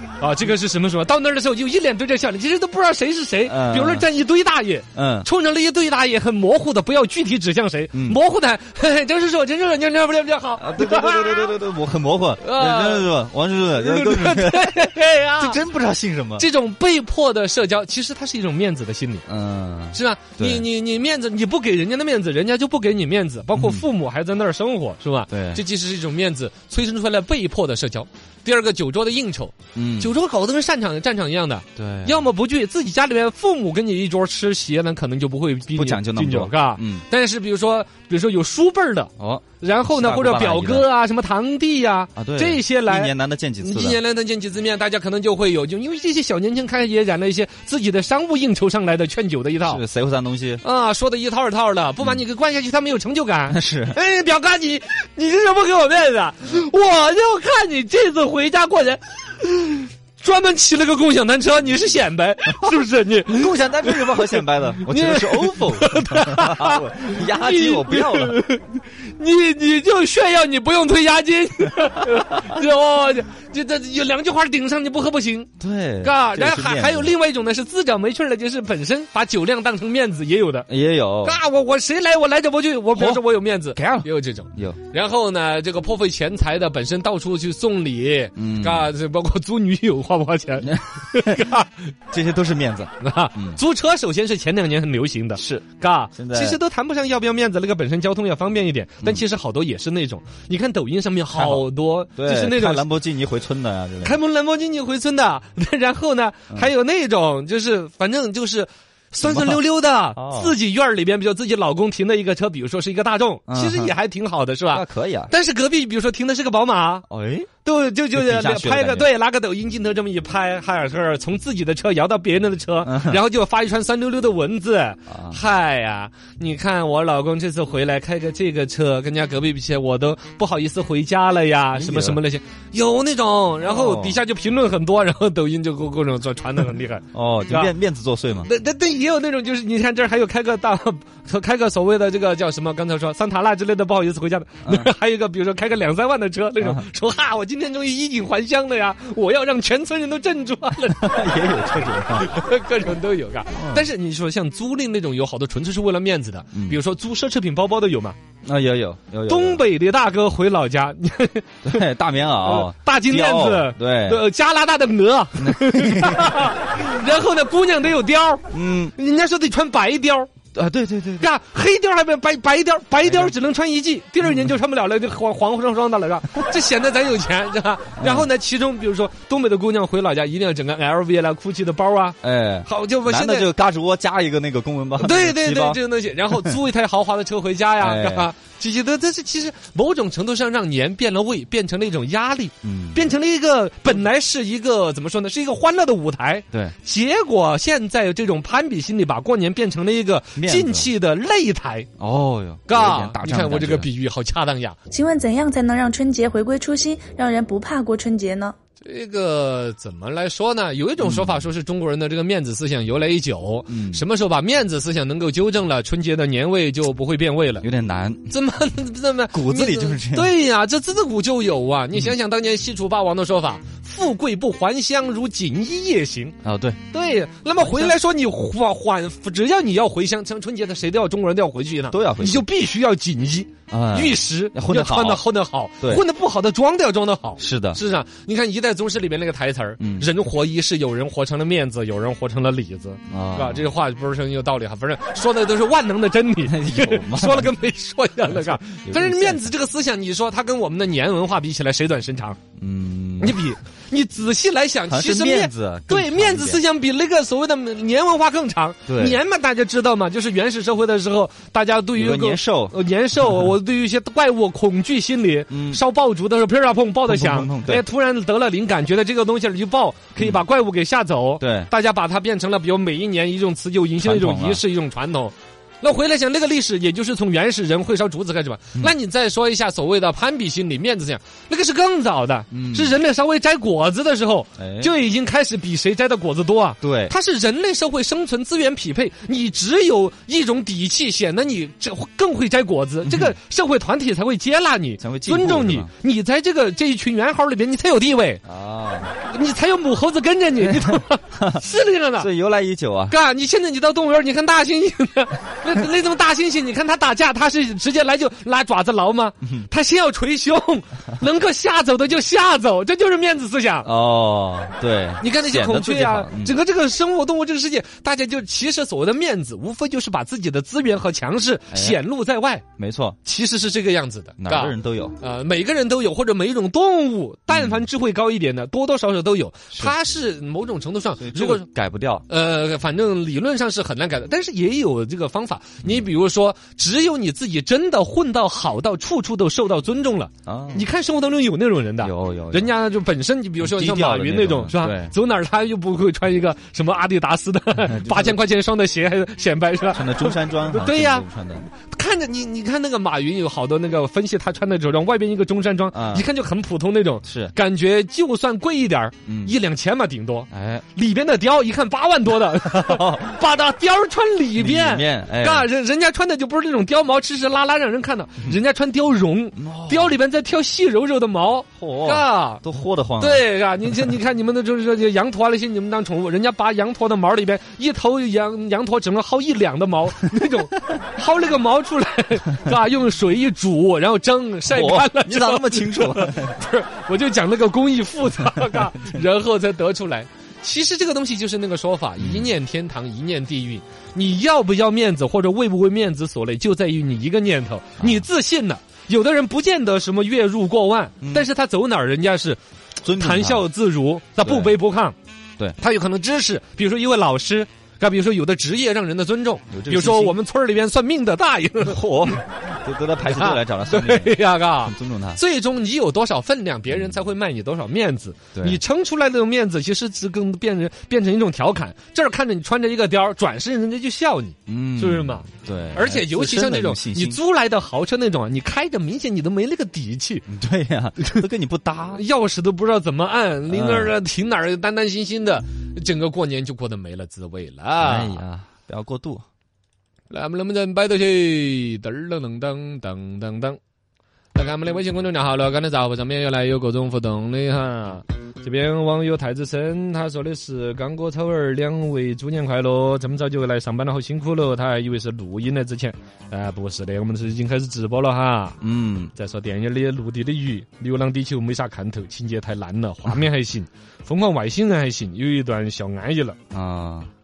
啊，这个是什么什么？到那儿的时候就一脸堆着笑脸，其实都不知道谁是谁。嗯比如说站一堆大爷。嗯，冲着那一堆大爷，很模糊的，不要具体指向谁，嗯模糊的，嘿嘿，张叔叔，张叔叔，你好，你好，好啊，，对对对对对对对，我很 模糊。任叔叔、王叔叔，这都是啊对呀，这 真不知道姓什么。这种被迫的社交，其实它是一种面子的心理。嗯，是吧？对你你你面子，你不给人家的面子，人家就不给你面子。包括父母还在那儿生活，是吧？嗯对这其实是一种面子催生出来被迫的社交。第二个，酒桌的应酬，嗯，酒桌搞得跟战场战场一样的，对，要么不聚，自己家里面父母跟你一桌吃席，那可能就不会逼你不讲究那敬么酒，多，嘎。嗯，但是比如说，比如说有叔辈儿的，哦然后呢，大或姑者大表姨的哥啊，什么堂弟呀、啊，对，这些一来年难得见几次一的，年来能见几次面，大家可能就会有，就因为这些小年轻开始也染了一些自己的商务应酬上来的劝酒的一套是。谁会算东西？ 啊，说的一套一套的，不把你给灌下去，他没有成就感。 是哎，表哥，你你这是不给我面子啊，我就看你这次回家过年，专门骑了个共享单车，你是 显摆是不是？你共享单车有什么好显摆的？我骑的是 OFO，压机我不要了。你你就炫耀你不用退押金， 这哦，这这有两句话顶上你不喝不行，对，嘎。这也然是后还面还有子另外一种呢，是自找没趣儿的，就是本身把酒量当成面子也有的。也有嘎，我我谁来我来者不拒，我哦表示我有面子，啊也有这种。有，然后呢，这个破费钱财的本身到处去送礼，嗯嘎，这包括租女友花不 花钱，嘎，这些都是面子。啊嗯租车首先是前两年很流行的，是嘎现，在嗯其实都谈不上要不要面子，那个本身交通要方便一点，但其实好多也是那种，你看抖音上面好多，对，就是那种开兰博基尼回村的啊呀，之类的。开门兰博基尼回村的， 然后呢，嗯还有那种就是反正就是。酸酸溜溜的哦，自己院儿里边，比如自己老公停的一个车，比如说是一个大众，嗯其实也还挺好的，是吧那？可以啊。但是隔壁，比如说停的是个宝马，哎，都就就就比下去了拍个感觉对，拿个抖音镜头这么一拍，哈尔科从自己的车摇到别人的车，嗯 然后就发一串酸溜溜的文字。啊嗨呀、你看我老公这次回来开个这个车，跟人家隔壁比起来，我都不好意思回家了呀，呦什么什么那些，有那种，然后哎哦底下就评论很多，然后抖音就各各种做传的很厉害。哦，就面面子作 祟嘛。那那那也有那种，就是你看这儿还有开个大，开个所谓的这个叫什么？刚才说桑塔纳之类的，不好意思回家的。那还有一个，比如说开个两三万的车那种，说哈，我今今天终于衣锦还乡了呀！我要让全村人都震住了， 也有这种啊。各种都有，嘎。啊但是你说像租赁那种，有好多纯粹是为了面子的，比如说租奢侈品包包的有嘛？啊，也有有有有 东北的大哥回老家，对大棉袄、啊 大金链子，貂哦对呃加拿大的鹅， 然后呢，姑娘得有貂，嗯人家说得穿白貂。啊，对对哎对，对呀，黑貂还没有白白貂，白貂只能穿一季，第二年就穿不了了，就黄黄双双的了，是 吧？这显得咱有钱，是吧？嗯然后呢，其中比如说东北的姑娘回老家，一定要整个 LV 啦、GUCCI 的包啊，哎，好就我男现在的就嘎吱窝加一个那个公文包，对对 提对包，这种东西，然后租一台豪华的车回家呀， 哎干嘛？这些都这是其实某种程度上让年变了味，变成了一种压力，嗯，变成了一个本来是一个怎么说呢，是一个欢乐的舞台，对，结果现在有这种攀比心理，把过年变成了一个面子进气的擂台。哦哟，有嘎点打，你仗的看感我这个觉，比喻好恰当呀。请问怎样才能让春节回归初心，让人不怕过春节呢？这个怎么来说呢？有一种说法说是中国人的这个面子思想由来已久，嗯什么时候把面子思想能够纠正了，春节的年味就不会变味了。有点难，怎么怎么骨子里就是这样对呀、这自古就有啊！你想想当年西楚霸王的说法：“富贵不还乡，如锦衣夜行。啊，对，”对，那么回来说你还还，只要你要回乡，像春节的谁都要中国人都要回去呢，都要回去你就必须要锦衣啊，嗯玉石，要混得要穿好的混得好，对混得不好的装都要装得好。是的，是啊，你看《一代宗师》里面那个台词儿，嗯人活一世，有人活成了面子，有人活成了里子，是吧？啊，这句话不是很有道理哈，反正说的都是万能的真理 有，吗 说了跟没说一样的是吧？ 有但点是面子这个思想，你说它跟我们的年文化比起来，谁短谁长？嗯，你比，你仔细来想，好像其是实面子更对长面一子点思想比那个所谓的年文化更长。对年嘛，大家知道嘛，就是原始社会的时候，大家对于有个一个年兽呃 年兽，我对于一些怪物恐惧心理。嗯烧爆竹的时候，砰砰砰爆的响砰砰砰砰，对哎，突然得了灵感，觉得这个东西儿一爆可以把怪物给吓走。对大家把它变成了，比如每一年一种辞旧迎新的一种传统仪了式，一种传统。那回来想，那个历史也就是从原始人会烧竹子开始吧？嗯那你再说一下所谓的攀比心理、面子想，那个是更早的，嗯是人类稍微摘果子的时候，哎就已经开始比谁摘的果子多啊。对它是人类社会生存资源匹配，你只有一种底气，显得你这更会摘果子，这个社会团体才会接纳你，嗯 才会进步尊重是你吧，你在这个这一群猿猴里边，你才有地位，啊，你才有母猴子跟着你，你懂 吗？ 是这样的所。以由来已久 啊，嘎，你现在你到动物园，你看大猩猩， 那那种大猩猩，你看它打架，它是直接来就拉爪子挠吗？嗯它先要捶胸，能够吓走的就吓走，这就是面子思想。哦，对，你看那些显得孔自雀己啊好，嗯整个这个生物动物这个世界，大家就其实所谓的面子，无非就是把自己的资源和强势哎显露在外，没错，其实是这个样子的。哪嘎儿的人嗯都有，呃，每个人都有，或者每一种动物，但凡智慧高一点的，多多少少都有。它是某种程度上，所以这如果个改不掉，呃，反正理论上是很难改的，但是也有这个方法。你比如说，只有你自己真的混到好到处处都受到尊重了，啊，你看生活当中有那种人的，有有有人家就本身，你比如说低像调马的云那种，种是吧对？走哪儿他又不会穿一个什么阿迪 达斯的八千块钱一双的鞋，还显摆是吧？穿的中山装，好像 对呀是不是穿的，看着你，你看那个马云有好多那个分析他穿的着装，外边一个中山装，啊一看就很普通那种，是感觉就算贵一点儿嗯一两千嘛，顶多。哎，里边的貂一看八万 多的，把那貂儿穿里边，里面哎嘎人人家穿的就不是那种貂毛吃吃拉拉让人看到，嗯人家穿貂绒，貂里边再挑细柔柔的毛，哦嚯嘎。都豁得慌，，对啊，你这你看你们的就是说这羊驼啊那些你们当宠物，人家拔羊驼的毛里边一头羊羊驼只能薅一两的 毛那种，薅那个毛出来，啊，用水一煮，然后蒸晒嚯干了，你咋那么清楚？啊不是， 我就讲那个工艺 复杂，嘎，然后才得出来。其实这个东西就是那个说法，嗯一念天堂，一念地狱。你要不要面子，或者为不为面子所累，就在于你一个念啊头，你自信了。有的人不见得什么月入过万，嗯但是他走哪儿，人家是 尊重他谈笑自如，他不卑不亢。嗯对他有可能知识，比如说一位老师，啊，比如说有的职业让人的尊重，有这个比如说信心我们村儿里边算命的大爷， 嚯，都都到排球队来找他算命，对呀，嘎很，尊重他，最终你有多少分量，别人才会卖你多少面子。嗯对你撑出来那种面子，其实是更变成变成一种调侃。这儿看着你穿着一个貂儿，转身人家就笑你，嗯，是不是嘛？对，而且尤其像这种自身的一你信心租来的豪车那种啊，你开着明显你都没那个底气。嗯对呀，都跟你不 搭，钥匙都不知道怎么按，零儿嗯啊停哪儿，担担心心的，整个过年就过得没了滋味了。哎呀，不要过度，来，我们能不能摆到去？噔儿噔噔噔噔噔噔。来看我们的微信公众账号“聊干的杂货”，上面又来有各种互动的哈。这边网友太子参他说的是：“刚哥、超儿两位猪年快乐！这么早就来上班了，好辛苦了。”他还以为是录音来之前，啊、不是的，我们是已经开始直播了哈。嗯，再说电影里陆地的鱼，流浪地球没啥看头，情节太烂了，画面还行，疯狂外星人还行，有一段笑安逸了。啊，